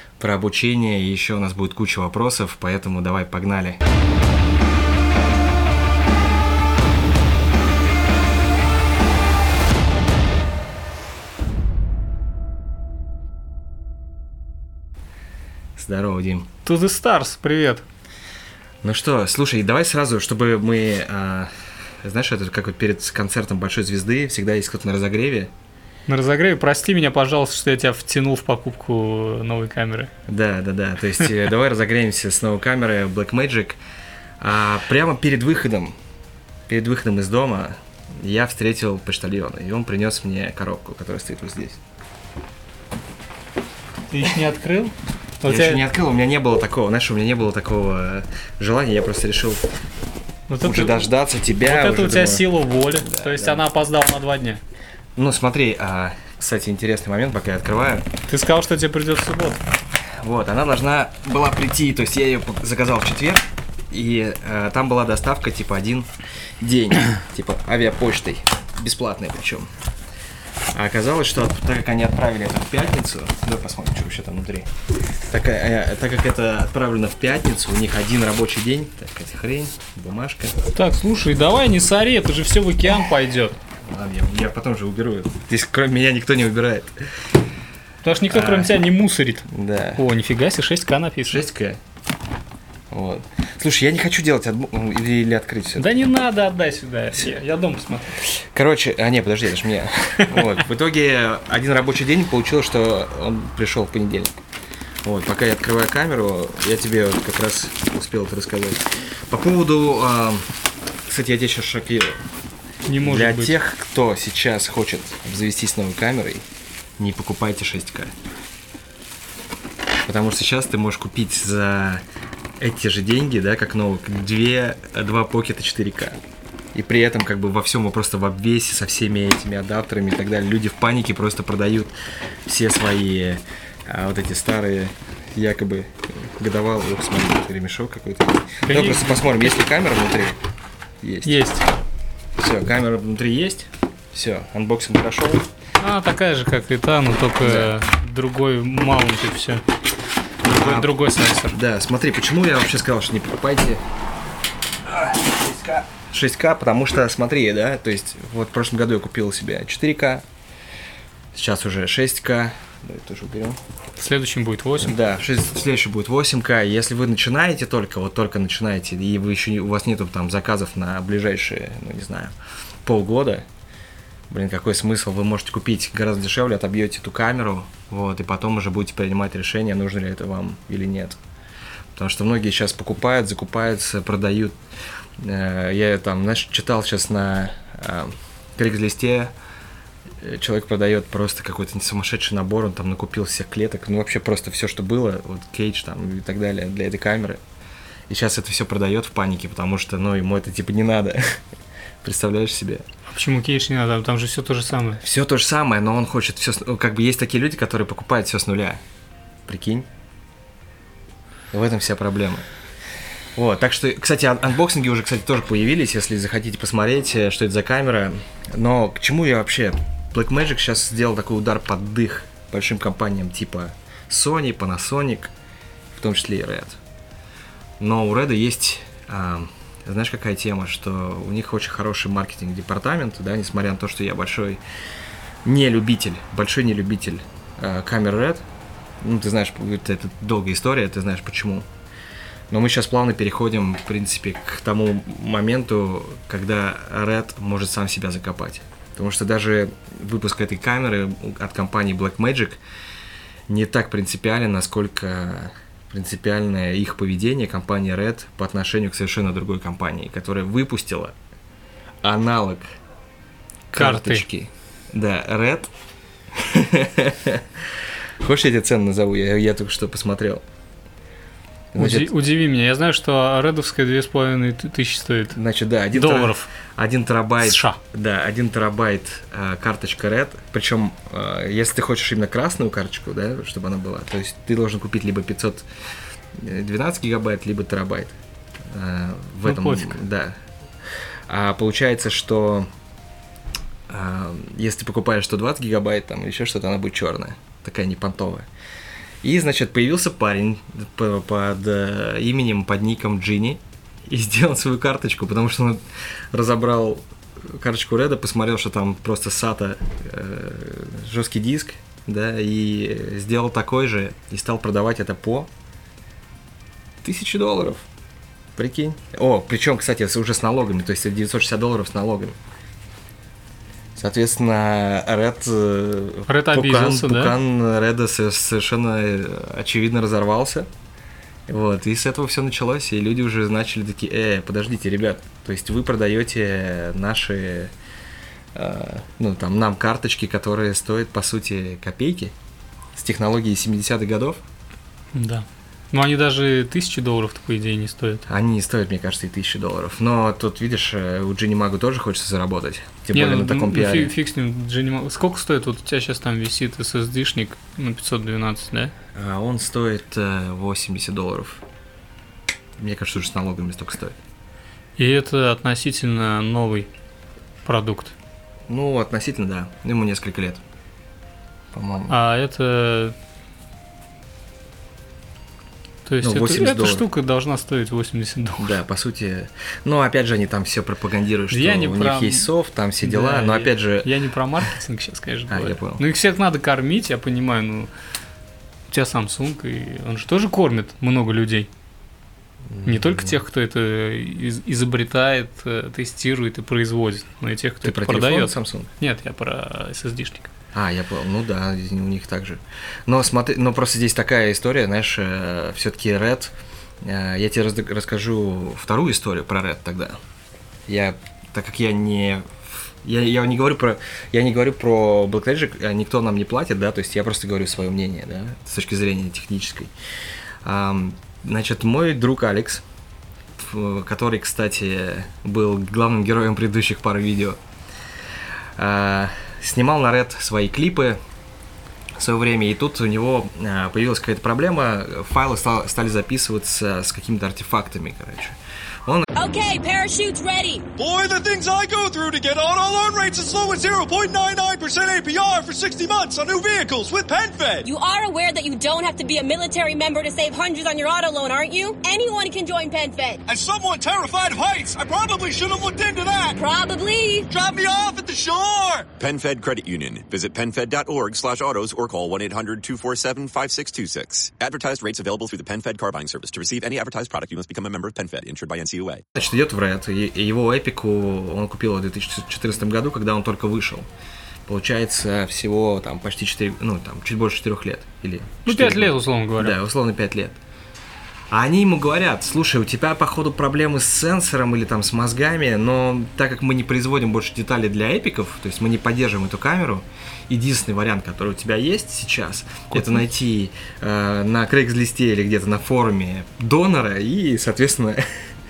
про обучение. И еще у нас будет куча вопросов, поэтому давай погнали. Здорово, Дим. To the Stars, привет. Ну что, слушай, давай сразу, чтобы мы... А, знаешь, это как вот перед концертом Большой Звезды всегда есть кто-то на разогреве. На разогреве, прости меня, пожалуйста, что я тебя втянул в покупку новой камеры. Да, да, да. То есть э, давай разогреемся с новой камеры Blackmagic. А прямо перед выходом, перед выходом из дома, я встретил почтальона, и он принес мне коробку, которая стоит вот здесь. Ты еще не открыл? Я тебя... еще не открыл, у меня не было такого, знаешь, у меня не было такого желания, я просто решил вот уже это, дождаться тебя. Вот это у тебя думаю... сила воли, да, то есть да. она опоздала на два дня. Ну смотри, а, кстати, интересный момент, пока я открываю. Ты сказал, что тебе придет в субботу. Вот, она должна была прийти, то есть я ее заказал в четверг, и э, там была доставка типа один день, типа авиапочтой, бесплатная причем. А оказалось, что так как они отправили это в пятницу, давай посмотрим, что вообще там внутри. Так, э, так как это отправлено в пятницу, у них один рабочий день. Так, эта хрень, бумажка. Так, слушай, давай не сори, это же все в океан пойдет. Ладно, я, я потом же уберу. Здесь кроме меня никто не убирает. Потому что никто, а, кроме тебя, не мусорит. Да. О, нифига себе, 6К написано. 6К. Вот. Слушай, я не хочу делать отбу... или, или открыть все. Да не надо, отдай сюда. Я, я дом посмотрю. Короче, а не, подожди, это же мне. Вот. В итоге один рабочий день получилось, что он пришел в понедельник. Вот, пока я открываю камеру, я тебе вот как раз успел это рассказать. По поводу, э, кстати, я тебя сейчас шокирую. Не может Для быть. тех, кто сейчас хочет обзавестись новой камерой, не покупайте 6К. Потому что сейчас ты можешь купить за эти же деньги, да, как новых, две, два покета 4К. И при этом как бы во всем просто в обвесе со всеми этими адаптерами и так далее. Люди в панике просто продают все свои а, вот эти старые якобы годовалые. Ох, смотри, ремешок какой-то. Давай просто посмотрим, есть ли камера внутри. Есть. Есть. Все, камера внутри есть. Все, анбоксинг прошел. А, такая же, как и та, но только да. другой маунт и все. Другой, а, другой сенсор. Да, смотри, почему я вообще сказал, что не покупайте 6К. 6К, потому что, смотри, да, то есть, вот в прошлом году я купил себе 4К, сейчас уже 6К, Давай тоже уберем. В следующем будет 8. Да, в следующем будет 8К. Если вы начинаете только, вот только начинаете, и вы еще у вас нету там заказов на ближайшие, ну не знаю, полгода, блин, какой смысл? Вы можете купить гораздо дешевле, отобьете эту камеру, вот, и потом уже будете принимать решение, нужно ли это вам или нет. Потому что многие сейчас покупают, закупаются, продают. Э, я там, знаешь, читал сейчас на Кригслисте, э, человек продает просто какой-то сумасшедший набор, он там накупил всех клеток, ну вообще просто все, что было, вот кейдж там и так далее для этой камеры. И сейчас это все продает в панике, потому что, ну, ему это типа не надо. Представляешь себе? Почему кейдж не надо? Там же все то же самое. Все то же самое, но он хочет все... Как бы есть такие люди, которые покупают все с нуля. Прикинь? В этом вся проблема. Вот, так что, кстати, анбоксинги уже, кстати, тоже появились, если захотите посмотреть, э, что это за камера. Но к чему я вообще? Blackmagic сейчас сделал такой удар под дых большим компаниям типа Sony, Panasonic, в том числе и Red. Но у Red есть а, знаешь, какая тема, что у них очень хороший маркетинг-департамент, да, несмотря на то, что я большой не любитель, большой не любитель э, камер Red. Ну, ты знаешь, это, это долгая история, ты знаешь почему. Но мы сейчас плавно переходим, в принципе, к тому моменту, когда Red может сам себя закопать. Потому что даже выпуск этой камеры от компании Blackmagic не так принципиален, насколько принципиальное их поведение компании Red по отношению к совершенно другой компании, которая выпустила аналог Карты. карточки. Да, Red. Хочешь, я тебе цену назову? Я, я только что посмотрел. Значит, Удиви меня. Я знаю, что редовская две с половиной тысячи стоит. Значит, да, один долларов. Тера, один терабайт. США. Да, один терабайт э, карточка Red. Причем, э, если ты хочешь именно красную карточку, да, чтобы она была, то есть ты должен купить либо 512 гигабайт, либо терабайт. Э, в в этом, пофиг. да. А получается, что а, если ты покупаешь 120 гигабайт, там или еще что-то, она будет черная, такая непонтовая. И, значит, появился парень под э, именем, под ником Джинни и сделал свою карточку, потому что он разобрал карточку Реда, посмотрел, что там просто SATA э, жесткий диск, да, и сделал такой же и стал продавать это по тысяче долларов. Прикинь. О, причем, кстати, уже с налогами, то есть это 960 долларов с налогами. Соответственно, Ред... э, Ред пукан- обиделся, да? пукан Реда со- совершенно э, очевидно разорвался. Вот, и с этого все началось, и люди уже начали такие, э, подождите, ребят, то есть вы продаете наши, э, ну, там, нам карточки, которые стоят, по сути, копейки, с технологией 70-х годов, Да. Ну, они даже тысячи долларов, по идее, не стоят. они не стоят, мне кажется, и тысячи долларов. Но тут, видишь, э, у Джинни Магу тоже хочется заработать, тем Не, более ну, на таком ну, пиаре. фиг, фиг с ним, Дженни Ма- Сколько стоит? Вот у тебя сейчас там висит SSD-шник на 512, да? А он стоит э, 80 долларов. Мне кажется, уже с налогами столько стоит. И это относительно новый продукт. Ну, относительно, да. Ему несколько лет. По-моему. А это... То есть Ну, это- 80 эта долларов. штука должна стоить 80 долларов. Да, по сути. Ну, опять же, они там все пропагандируют, что Я не у про- них есть софт, там все дела. Да, но я- опять же, Я не про маркетинг сейчас, конечно, А, я говорю. понял. Ну, их всех надо кормить, я понимаю, ну... У тебя Samsung, и он же тоже кормит много людей. Не только тех, кто это из- изобретает, э, тестирует и производит, но и тех, кто ты это про телефон продает. Samsung? Нет, я про SSD-шник. А, я понял. Ну да, у них также. Но смотри, но просто здесь такая история, знаешь, все-таки Red. э, Я тебе раз- расскажу вторую историю про Red тогда. Я, так как я не я, я не говорю про я не говорю про Black Magic, а никто нам не платит, да, то есть я просто говорю свое мнение, да, с точки зрения технической. Ам, значит, мой друг Алекс, который, кстати, был главным героем предыдущих пары видео, а, снимал на Red свои клипы в свое время, и тут у него а, появилась какая-то проблема, файлы стал- стали записываться с какими-то артефактами, короче. Он Okay, parachutes ready. Boy, the things I go through to get auto loan rates as low as 0.99% APR for 60 months on new vehicles with PenFed. You are aware that you don't have to be a military member to save hundreds on your auto loan, aren't you? Anyone can join PenFed. As someone terrified of heights, I probably should have looked into that. Probably. Drop me off at the shore. PenFed Credit Union. Visit penfed.org slash autos or call 1-800-247-5626. Advertised rates available through the PenFed car buying service. To receive any advertised product, you must become a member of PenFed, insured by NCUA. Значит, идет в Red, и его эпику он купил в 2014 году, когда он только вышел. Получается, всего там почти 4, ну, там, чуть больше 4 лет. Или Ну, 4 5 лет, условно говоря. Да, условно 5 лет. А они ему говорят, слушай, у тебя, походу, проблемы с сенсором или там с мозгами, но так как мы не производим больше деталей для эпиков, то есть мы не поддерживаем эту камеру, единственный вариант, который у тебя есть сейчас, это найти э, на Craigslist или где-то на форуме донора, и, соответственно,